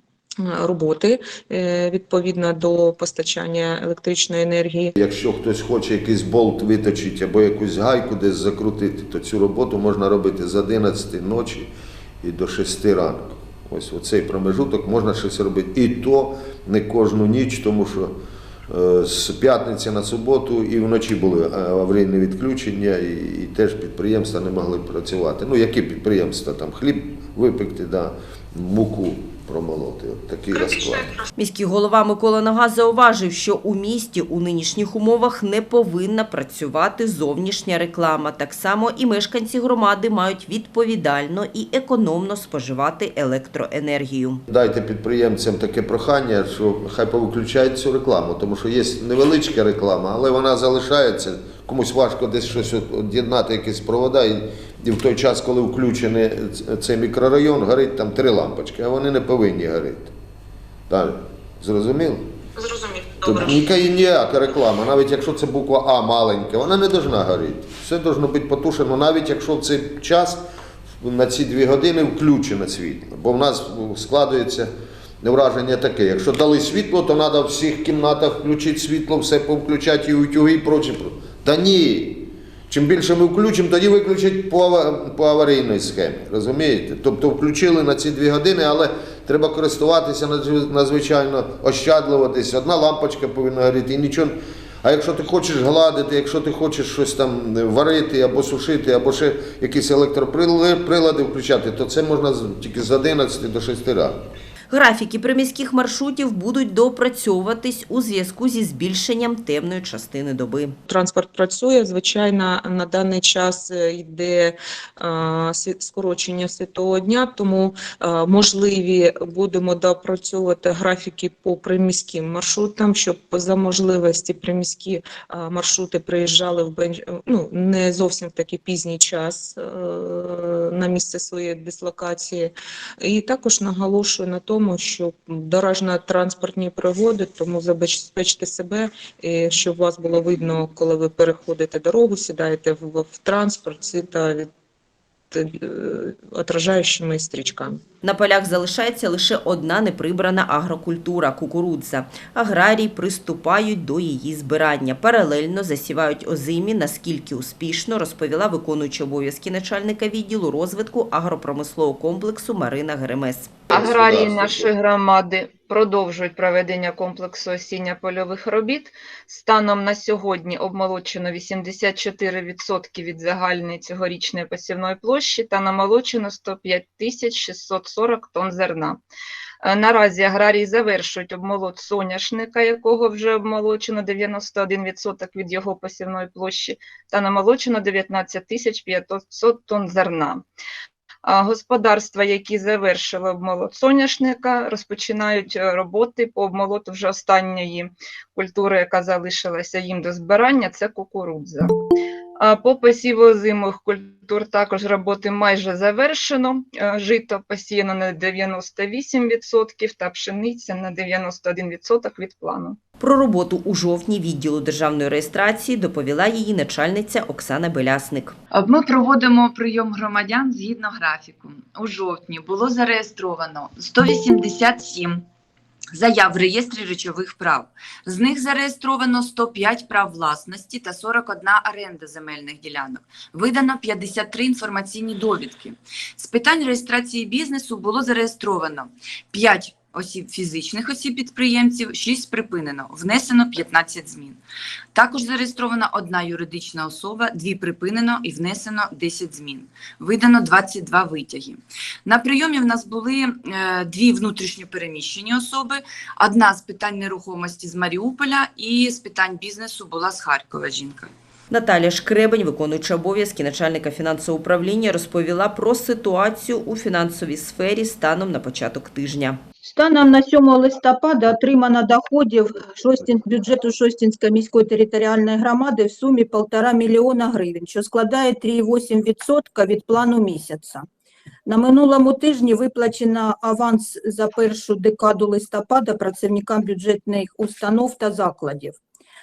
Роботи е, відповідно до постачання електричної енергії. Якщо хтось хоче якийсь болт виточити або якусь гайку десь закрутити, то цю роботу можна робити з 11 ночі і до 6 ранку. Ось оцей промежуток можна щось робити. І то не кожну ніч, тому що е, з п'ятниці на суботу і вночі були е, аварійні відключення, і теж підприємства не могли працювати. Ну, які підприємства? Там хліб випекти, да, муку промолоти. От такий розклад. Міський голова Микола Нога зауважив, що у місті у нинішніх умовах не повинна працювати зовнішня реклама. Так само і мешканці громади мають відповідально і економно споживати електроенергію. Дайте підприємцям таке прохання, що хай повиключають цю рекламу, тому що є невеличка реклама, але вона залишається. Комусь важко десь щось од'єднати, якісь провода, і, і в той час, коли включений цей мікрорайон, горить там три лампочки, а вони не повинні горіти. Так, зрозуміло? Зрозуміло. Тобто ніяка і ніяка реклама, навіть якщо це буква А маленька, вона не повинна горіти. Все повинно бути потушено, навіть якщо в цей час на ці дві години включено світло. Бо в нас складується враження таке: якщо дали світло, то треба в всіх кімнатах включити світло, все повключати і утюги і проче. Та ні. Чим більше ми включимо, тоді виключать по, ава- по аварійній схемі. Розумієте? Тобто включили на ці дві години, але треба користуватися надзвичайно ощадливо. Десь одна лампочка повинна горіти і нічого. А якщо ти хочеш гладити, якщо ти хочеш щось там варити або сушити, або ще якісь електроприлади включати, то це можна тільки з 11 до 6 ранку. Графіки приміських маршрутів будуть допрацьовуватись у зв'язку зі збільшенням темної частини доби. Транспорт працює. Звичайно, на даний час е, йде е, скорочення світового дня, тому е, можливі будемо допрацьовувати графіки по приміським маршрутам, щоб за можливості приміські маршрути приїжджали в бен- ну, не зовсім в такий пізній час на місце своєї дислокації. І також наголошую на тому, що дорожньо-транспортні пригоди, тому забезпечте себе, щоб вас було видно, коли ви переходите дорогу, сідаєте в, в транспорт світа від е, отражаючими стрічками. На полях залишається лише одна неприбрана агрокультура – кукурудза. Аграрії приступають до її збирання. Паралельно засівають озимі, наскільки успішно, розповіла виконуюча обов'язки начальника відділу розвитку агропромислового комплексу Марина Геремес. Аграрії нашої громади продовжують проведення комплексу осіння польових робіт. Станом на сьогодні обмолочено 84% від загальної цьогорічної посівної площі та намолочено 105 тисяч 640 тонн зерна. Е, Наразі аграрії завершують обмолот соняшника, якого вже обмолочено 91% від його посівної площі, та намолочено 19 тисяч 500 тонн зерна. Господарства, які завершили обмолот соняшника, розпочинають е, роботи по обмолоту вже останньої культури, яка залишилася їм до збирання, це кукурудза. А По посіву озимих культур також роботи майже завершено. Е, Жито посіяно на 98% та пшениця на 91% від плану. Про роботу у жовтні відділу державної реєстрації доповіла її начальниця Оксана Белясник. Ми проводимо прийом громадян згідно графіку. У жовтні було зареєстровано 187 заяв в реєстрі речових прав. З них зареєстровано 105 прав власності та 41 оренда земельних ділянок. Видано 53 інформаційні довідки. З питань реєстрації бізнесу було зареєстровано 5 осіб фізичних осіб підприємців, 6 припинено, внесено 15 змін. Також зареєстрована одна юридична особа, дві припинено і внесено 10 змін. Видано 22 витяги. На прийомі в нас були е, дві внутрішньо переміщені особи, одна з питань нерухомості з Маріуполя і з питань бізнесу була з Харкова жінка. Наталя Шкребень, виконуюча обов'язки начальника фінансового управління, розповіла про ситуацію у фінансовій сфері станом на початок тижня. Станом на 7 листопада отримано доходів Шостін, бюджету Шостінської міської територіальної громади в сумі 1,5 мільйона гривень, що складає 3,8% від плану місяця. На минулому тижні виплачено аванс за першу декаду листопада працівникам бюджетних установ та закладів.